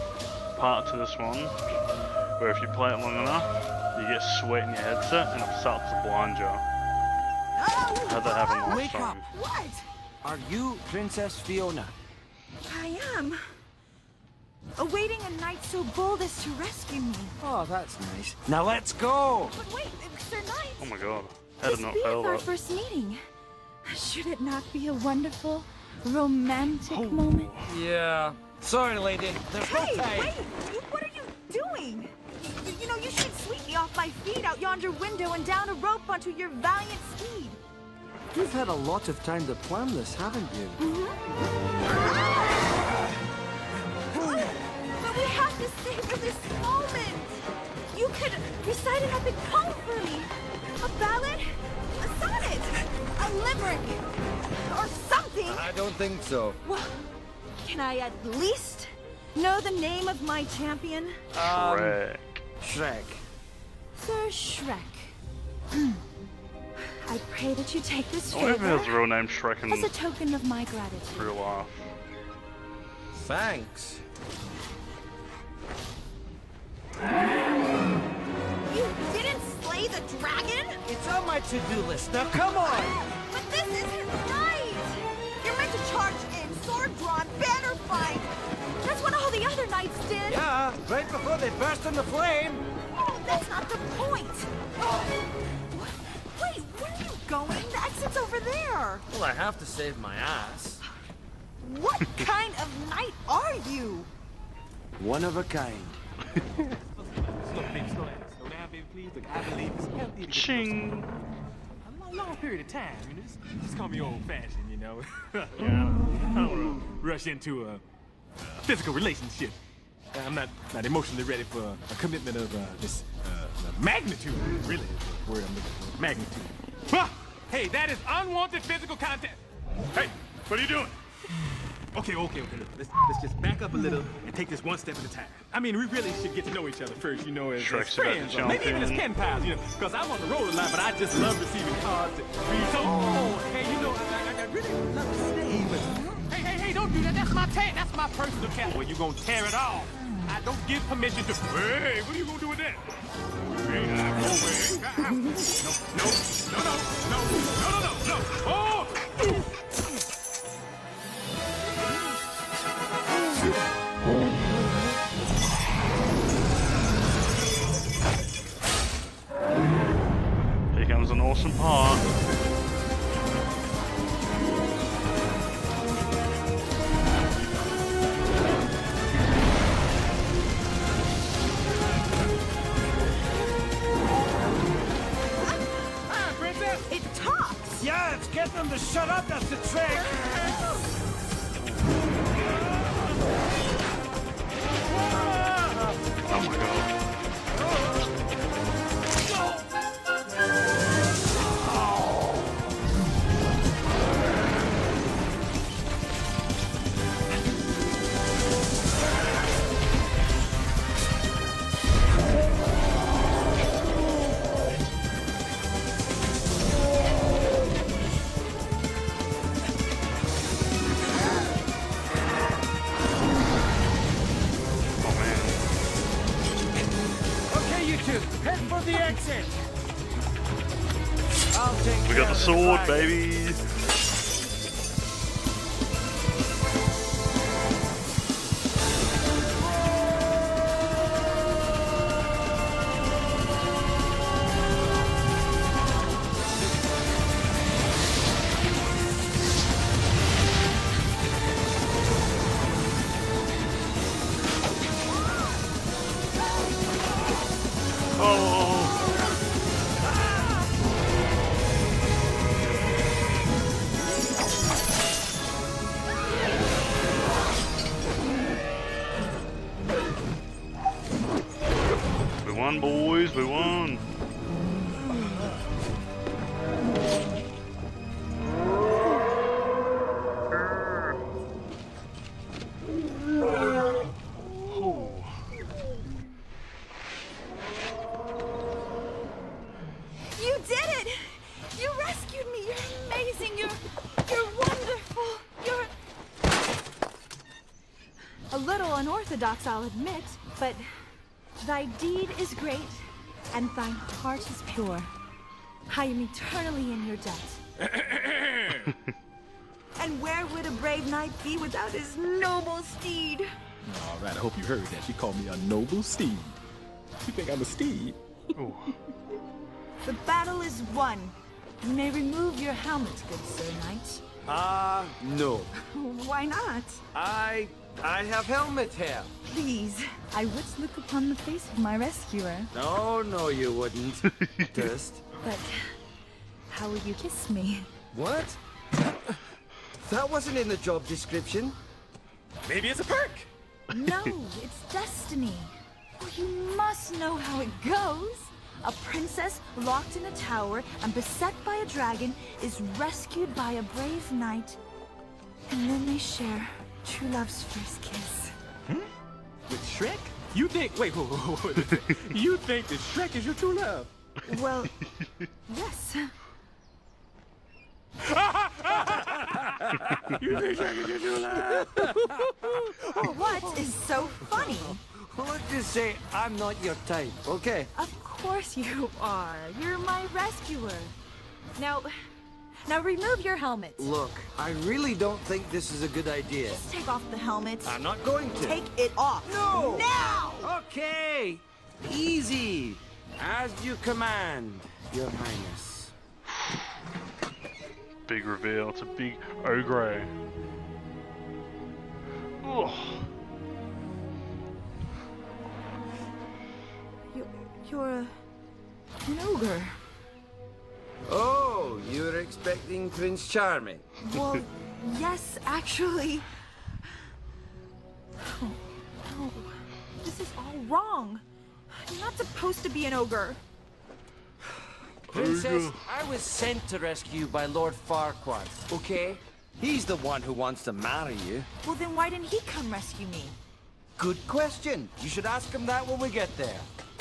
part to this one where if you play it long enough, you get sweat in your headset and it starts to blind you. Had that happen last Wake time. up! What? Are you Princess Fiona? I am. Awaiting a knight so bold as to rescue me. Oh, that's nice. Now let's go! But wait, Sir Knight, Oh my god. How did this not being fail our that? first meeting, should it not be a wonderful, romantic Oh. moment? Yeah. Sorry, lady. There's Hey, no time. wait! You, what are you doing? You, you know, you should sweep me off my feet out yonder window and down a rope onto your valiant steed. You've had a lot of time to plan this, haven't you? Mm-hmm. Ah! But we have to savor this moment. You could recite an epic poem for me. A ballad, a sonnet, a limerick, or something. I don't think so. Well, can I at least know the name of my champion? Um, Shrek. Shrek. Sir Shrek. I pray that you take this I wonder if favor his real name Shrek in as a token of my gratitude. real life. Thanks. Dragon? It's on my to-do list. Now come on! But this isn't right! You're meant to charge in, sword drawn, banner fight! That's what all the other knights did! Yeah, right before they burst into flame. Oh, that's not the point! What? Wait, where are you going? The exit's over there! Well, I have to save my ass. What kind of knight are you? One of a kind. please. Look, I believe it's healthy to Ching. a long, period of time. You know, just, just call me old-fashioned, you know. yeah, I don't, I don't rush into a, physical relationship. I'm not not emotionally ready for a commitment of uh, this uh, magnitude. Really, word I'm looking for. Magnitude. Ah! Hey, that is unwanted physical contact. Hey, what are you doing? Okay, okay, okay. Look, let's let's just back up a little and take this one step at a time. I mean, we really should get to know each other first, you know, as, as Shrek's about to friends, or maybe even as pen pals, you know, because I'm on the road a lot, but I just love receiving cards. So, oh, hey, you know, I, I, I really love to stay, but hey, hey, hey, don't do that. That's my tag. That's my personal cat. Well, you gonna tear it off. I don't give permission to. Hey, what are you gonna do with that? Hey, I'm over it. Ah, ah. No, no, no, no, no, no, no, no, no. Oh! Here comes an awesome part. Ah, princess! It talks! Yeah, it's getting them to shut up. That's the trick. Oh! We got the sword, baby. I'll admit, but thy deed is great, and thine heart is pure. I am eternally in your debt. and where would a brave knight be without his noble steed? All right, I hope you heard that. She called me a noble steed. You think I'm a steed? The battle is won. You may remove your helmet, good sir knight. Ah, no. Why not? I I have helmet hair. Please, I would look upon the face of my rescuer. No, no, you wouldn't. Dust. But how will you kiss me? What? That wasn't in the job description. Maybe it's a perk. No, it's destiny. Oh, you must know how it goes. A princess locked in a tower and beset by a dragon is rescued by a brave knight. And then they share true love's first kiss. Hmm? With Shrek? You think? Wait, wait, wait, wait. you think that Shrek is your true love? Well, yes. you think Shrek is your true love? What is so funny? Well, let's just say I'm not your type, okay? Of course you are. You're my rescuer. Now, now remove your helmet. Look, I really don't think this is a good idea. Just take off the helmet. I'm not going to. Take it off. No! Now! Okay! Easy! As you command, Your Highness. Big reveal. It's a big ogre. Ugh. You, you're a, an ogre. Oh, you were expecting Prince Charming? Well, yes, actually. Oh, no. This is all wrong. You're not supposed to be an ogre. Princess, I was sent to rescue you by Lord Farquaad, okay? He's the one who wants to marry you. Well, then why didn't he come rescue me? Good question. You should ask him that when we get there.